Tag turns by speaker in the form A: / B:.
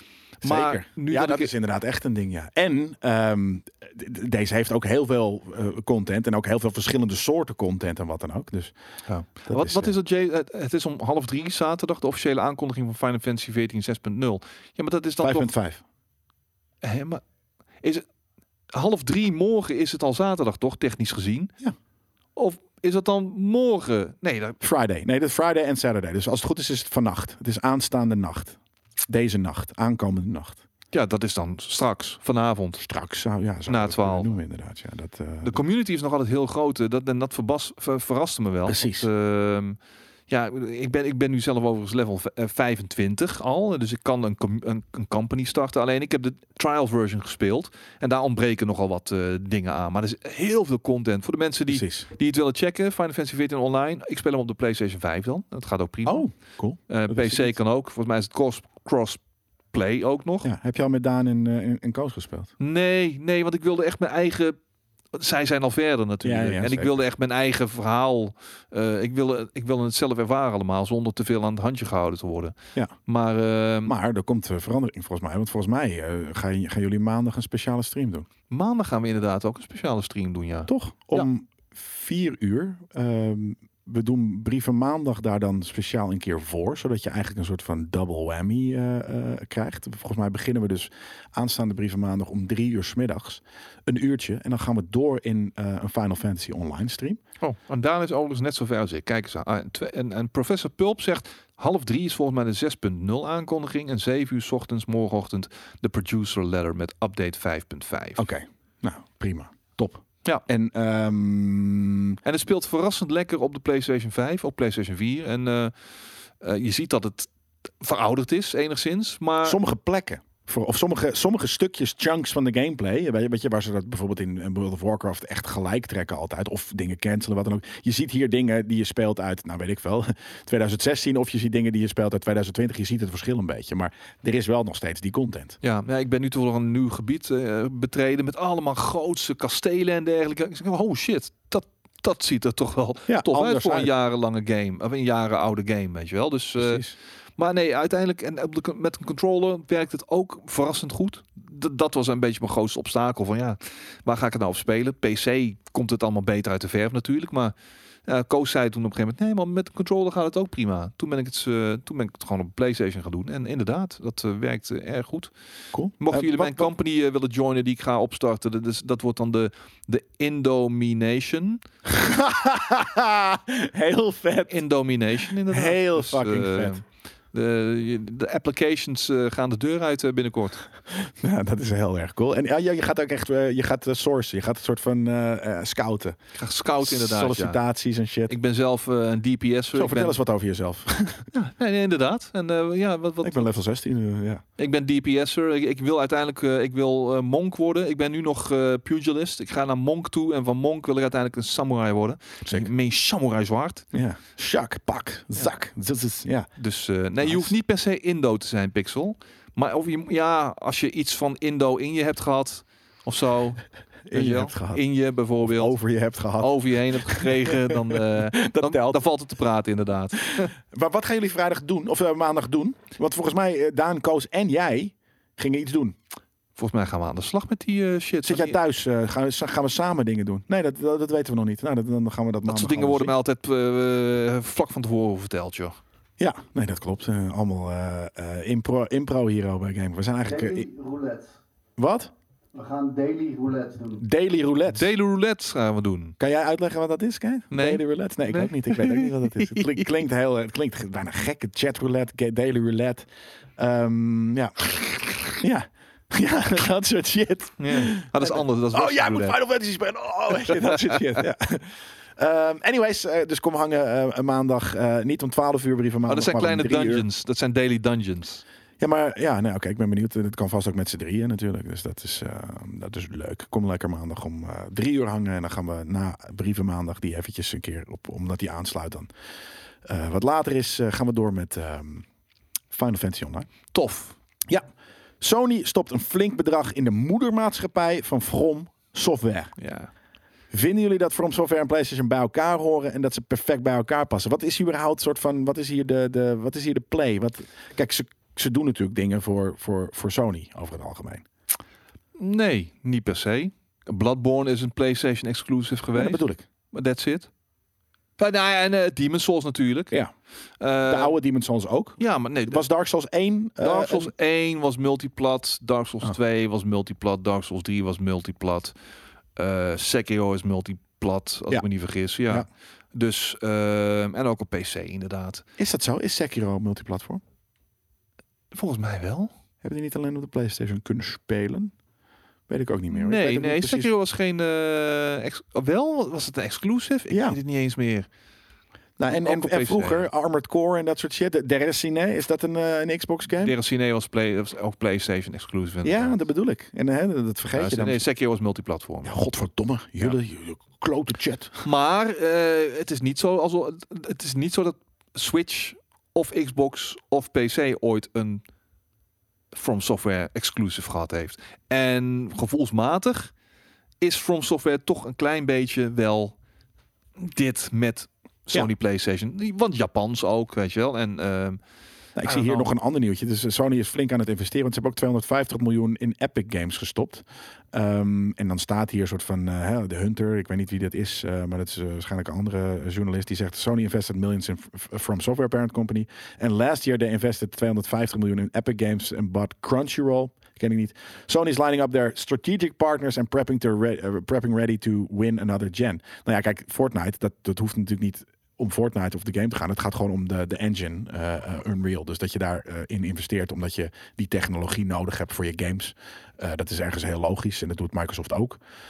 A: Maar
B: Zeker.
A: nu
B: ja,
A: dat
B: dat
A: ik-
B: is inderdaad echt een ding, ja. En ehm, d- d- deze heeft ook heel veel eh, content en ook heel veel verschillende soorten content en wat dan ook. Dus
A: Ja.
B: dat
A: wat,
B: is,
A: wat
B: eh,
A: is dat, Jay? Het, het is om half drie zaterdag de officiële aankondiging van Final Fantasy 14 6.0. Ja, maar dat is dan toch...
B: 5.5.
A: Hè, maar is het, half drie morgen is het al zaterdag, toch? Technisch gezien.
B: Ja.
A: Of is dat dan morgen? Nee, dat,
B: Friday. Nee, dat is Friday en Saturday. Dus als het goed is, is het vannacht. Het is aanstaande nacht. Deze nacht. Aankomende nacht.
A: ja, dat is dan straks, vanavond.
B: Straks zou ja, zou
A: Na
B: ik dat kunnen
A: 12.
B: noemen, inderdaad. Ja, dat, eh,
A: De
B: dat-
A: community is nog altijd heel groot. eh, Dat, en dat verbas, ver- verraste me wel.
B: Precies.
A: Want, ehm, ja, ik ben, ik ben nu zelf overigens level v- eh, 25 al. Dus ik kan een, com- een, een company starten. Alleen ik heb de trial version gespeeld. En daar ontbreken nogal wat eh, dingen aan. Maar er is heel veel content. Voor de mensen die,
B: precies.
A: die het willen checken. Final Fantasy 14 online. Ik speel hem op de PlayStation 5 dan. Dat gaat ook prima.
B: Oh, cool.
A: Eh,
B: dat wist ik
A: PC
B: niet.
A: kan ook. Volgens mij is het cross, crossplay ook nog.
B: Ja, heb je al met Daan en, eh, en, en Koos gespeeld?
A: Nee, nee, want ik wilde echt mijn eigen. want Zij zijn al verder natuurlijk.
B: Ja, ja,
A: en ik
B: zeker.
A: wilde echt mijn eigen verhaal. eh, ik, wilde, ik wilde het zelf ervaren allemaal, zonder te veel aan het handje gehouden te worden.
B: Ja.
A: Maar, ehm,
B: Maar er komt eh, verandering volgens mij. Want volgens mij eh, gaan, j- gaan jullie maandag een speciale stream doen.
A: maandag gaan we inderdaad ook een speciale stream doen, ja.
B: Toch? Om vier uur. ehm, we doen brieven maandag daar dan speciaal een keer voor. Zodat je eigenlijk een soort van double whammy eh, eh, krijgt. Volgens mij beginnen we dus aanstaande brieven maandag om drie uur 's middags. Een uurtje. En dan gaan we door in eh, een Final Fantasy online stream.
A: Oh, en Daan is overigens net zo ver als ik. Kijk eens aan. Ah, en, twe- en, en professor Pulp zegt, half drie is volgens mij de 6.0 aankondiging. En 7 uur 's ochtends, morgenochtend, de producer letter met update 5.5.
B: Oké. Nou, prima. Top.
A: Ja.
B: En ehm,
A: En het speelt verrassend lekker op de PlayStation 5, op PlayStation 4. En eh, eh, je ziet dat het verouderd is, enigszins. Maar
B: sommige plekken. Voor, of sommige, sommige stukjes, chunks van de gameplay. Weet je, weet je, waar ze dat bijvoorbeeld in eh, World of Warcraft echt gelijk trekken altijd. Of dingen cancelen, wat dan ook. Je ziet hier dingen die je speelt uit, nou weet ik wel, 2016. Of je ziet dingen die je speelt uit 2020. Je ziet het verschil een beetje. Maar er is wel nog steeds die content.
A: ja, ja, ik ben nu toevallig een nieuw gebied eh, betreden met allemaal grootse kastelen en dergelijke. Ik zeg, oh shit, dat dat ziet er toch wel
B: Ja,
A: tof uit
B: anders
A: voor een
B: uit.
A: jarenlange game. Of een jaren oude game, weet je wel. Dus, eh,
B: Precies.
A: maar nee, uiteindelijk en op de, con- met een controller werkt het ook verrassend goed. D- dat was een beetje mijn grootste obstakel. Van ja, waar ga ik het nou op spelen? PC komt het allemaal beter uit de verf natuurlijk. Maar ja, Koos zei toen op een gegeven moment... nee, maar met de controller gaat het ook prima. Toen ben ik het, eh, toen ben ik het gewoon op PlayStation gaan doen. En inderdaad, dat eh, werkt eh, erg goed.
B: Cool.
A: Mochten
B: Eh,
A: jullie
B: wat-
A: mijn company eh, willen joinen die ik ga opstarten, dat, is, dat wordt dan de, de Indomination.
B: Heel vet.
A: Indomination inderdaad.
B: Heel fucking
A: eh,
B: vet.
A: De, je- de applications eh, gaan de deur uit eh, binnenkort.
B: Ja, Nou, dat is heel erg cool. En ja, je je gaat ook echt, eh, je gaat eh, sourcen. Je gaat een soort van eh, eh, scouten.
A: Ik ga scout inderdaad. ja.
B: Sollicitaties en shit.
A: Ik ben zelf eh, een DPS.
B: Zo, vertel eens wat over jezelf.
A: Nee, nee, inderdaad. En eh, ja, wat, wat,
B: ik ben level 16. eh, ja.
A: Ik ben DPS'er. Ik, ik wil uiteindelijk eh, ik wil, eh, monk worden. Ik ben nu nog eh, pugilist. Ik ga naar monk toe. En van monk wil ik uiteindelijk een samurai worden.
B: Sick.
A: Mijn samurai zwaard.
B: ja. Shak, pak, zak. Dit is, ja.
A: Dus eh, nee, je
B: Nice.
A: hoeft niet per se Indo te zijn, Pixel. Maar of je, ja, als je iets van Indo in je hebt gehad of zo. weet
B: je
A: wel.
B: hebt gehad.
A: In je bijvoorbeeld. Over,
B: Over je hebt gehad.
A: je heen hebt gekregen. dan, eh, dan,
B: telt.
A: dan valt het te praten, inderdaad.
B: Maar wat gaan jullie vrijdag doen? Of eh, maandag doen? Want volgens mij, eh, Daan, Koos en jij gingen iets doen.
A: Volgens mij gaan we aan de slag met die eh,
B: Zit
A: shit. Van
B: jij
A: die-
B: thuis? eh, gaan, we, gaan we samen dingen doen? Nee, dat, dat, dat weten we nog niet. Nou, dat, dan gaan we dat
A: dat
B: maandag
A: soort dingen worden mij
B: allemaal
A: altijd eh, eh, vlak van tevoren verteld, joh.
B: zien. Ja, nee, dat klopt. Eh, allemaal eh, eh, impro, impro hero bij Game. We zijn eigenlijk... eh, i-
C: roulette.
B: wat?
C: We gaan daily roulette doen.
B: Daily roulette.
A: Daily roulette gaan we doen.
B: Kan jij uitleggen wat dat is, Kate?
A: Nee.
B: Daily roulette? Nee, ik
A: Nee.
B: ook niet. Ik weet ook niet wat dat is. Het klinkt, klinkt heel, het klinkt bijna gek. Chat roulette, ga- daily roulette. Ehm, ja. ja. Ja, dat soort shit.
A: Ja. Maar Ah, dat is anders. Dat is
B: Oh,
A: Western
B: jij moet
A: roulette.
B: Final Fantasy spelen. Oh, weet je, dat soort shit. Ja. Ehm, anyways, eh, dus kom hangen eh, maandag. eh, niet om 12 uur brieven,
A: Oh,
B: maandag,
A: dat zijn
B: maar om
A: kleine
B: 3 uur.
A: dungeons. Dat zijn daily dungeons.
B: Ja, maar ja, nou, oké, ik ben benieuwd. Dat kan vast ook met z'n drieën natuurlijk. Dus dat is, eh, dat is leuk. Kom lekker maandag om eh, drie uur hangen. En dan gaan we na brieven maandag die eventjes een keer op, omdat die aansluit dan. Eh, wat later is, eh, gaan we door met ehm, Final Fantasy Online.
A: Tof.
B: Ja, Sony stopt een flink bedrag in de moedermaatschappij van From Software.
A: Ja.
B: Vinden jullie dat From Software en PlayStation bij elkaar horen en dat ze perfect bij elkaar passen? Wat is hier überhaupt soort van, wat is hier de, de, wat is hier de play? Wat, kijk, ze, ze doen natuurlijk dingen voor, voor, voor Sony over het algemeen.
A: Nee, niet per se. Bloodborne is een PlayStation exclusive
B: Ja,
A: geweest.
B: dat bedoel ik.
A: Maar that's it. Ja, nou ja, en eh Demon's Souls natuurlijk.
B: Ja.
A: Eh,
B: De oude Demon's Souls ook.
A: Ja, maar nee.
B: Was Dark Souls 1? eh,
A: Dark Souls
B: een-
A: 1 was multiplat. Dark Souls
B: Ah.
A: 2 was multiplat. Dark Souls 3 was multiplat. Eh Sekiro is multiplat, als
B: Ja.
A: ik me niet vergis. Ja.
B: Ja.
A: Dus, ehm, en ook op PC inderdaad.
B: is dat zo? Is Sekiro multiplatform?
A: Volgens mij wel.
B: Hebben die niet alleen op de PlayStation kunnen spelen? Weet ik ook niet meer. hoor. Ik weet
A: Nee,
B: ook niet
A: nee,
B: precies.
A: Sekiro was geen... eh, ex- oh, wel? Was het een exclusive? Ik
B: Ja.
A: weet het niet eens meer.
B: Nou, en,
A: ook
B: en,
A: op
B: en
A: PC.
B: vroeger Armored Core en dat soort shit. De Deresine, is dat een, eh, een Xbox game?
A: Deracine was, play, was ook PlayStation exclusive.
B: ja, dat bedoel ik. En hè, dat vergeet je dan.
A: Nee, Sekiro was multiplatform.
B: Ja, godverdomme, jullie, jullie klote chat.
A: Maar eh, het, is niet zo alsof, het is niet zo dat Switch of Xbox of PC ooit een From Software exclusive gehad heeft. En gevoelsmatig is From Software toch een klein beetje wel dit met Sony PlayStation. Want Japans ook, weet je wel. En ehm,
B: Nou, ik zie
A: I don't
B: hier
A: know.
B: nog een ander nieuwtje. Dus eh, Sony is flink aan het investeren. Want ze hebben ook 250 miljoen in Epic Games gestopt. Ehm, en dan staat hier een soort van eh, hè, de Hunter. Ik weet niet wie dat is. eh, maar dat is eh, waarschijnlijk een andere eh, journalist. Die zegt Sony invested millions in f- From Software Parent Company. En last year they invested 250 miljoen in Epic Games. En bought Crunchyroll. Ken ik niet. Sony is lining up their strategic partners and prepping, to re- eh, prepping ready to win another gen. Nou ja, kijk, Fortnite, dat, dat hoeft natuurlijk niet om Fortnite of de game te gaan. Het gaat gewoon om de, de engine, eh, eh, Unreal. Dus dat je daarin in investeert omdat je die technologie nodig hebt voor je games. Eh, dat is ergens heel logisch en dat doet Microsoft ook.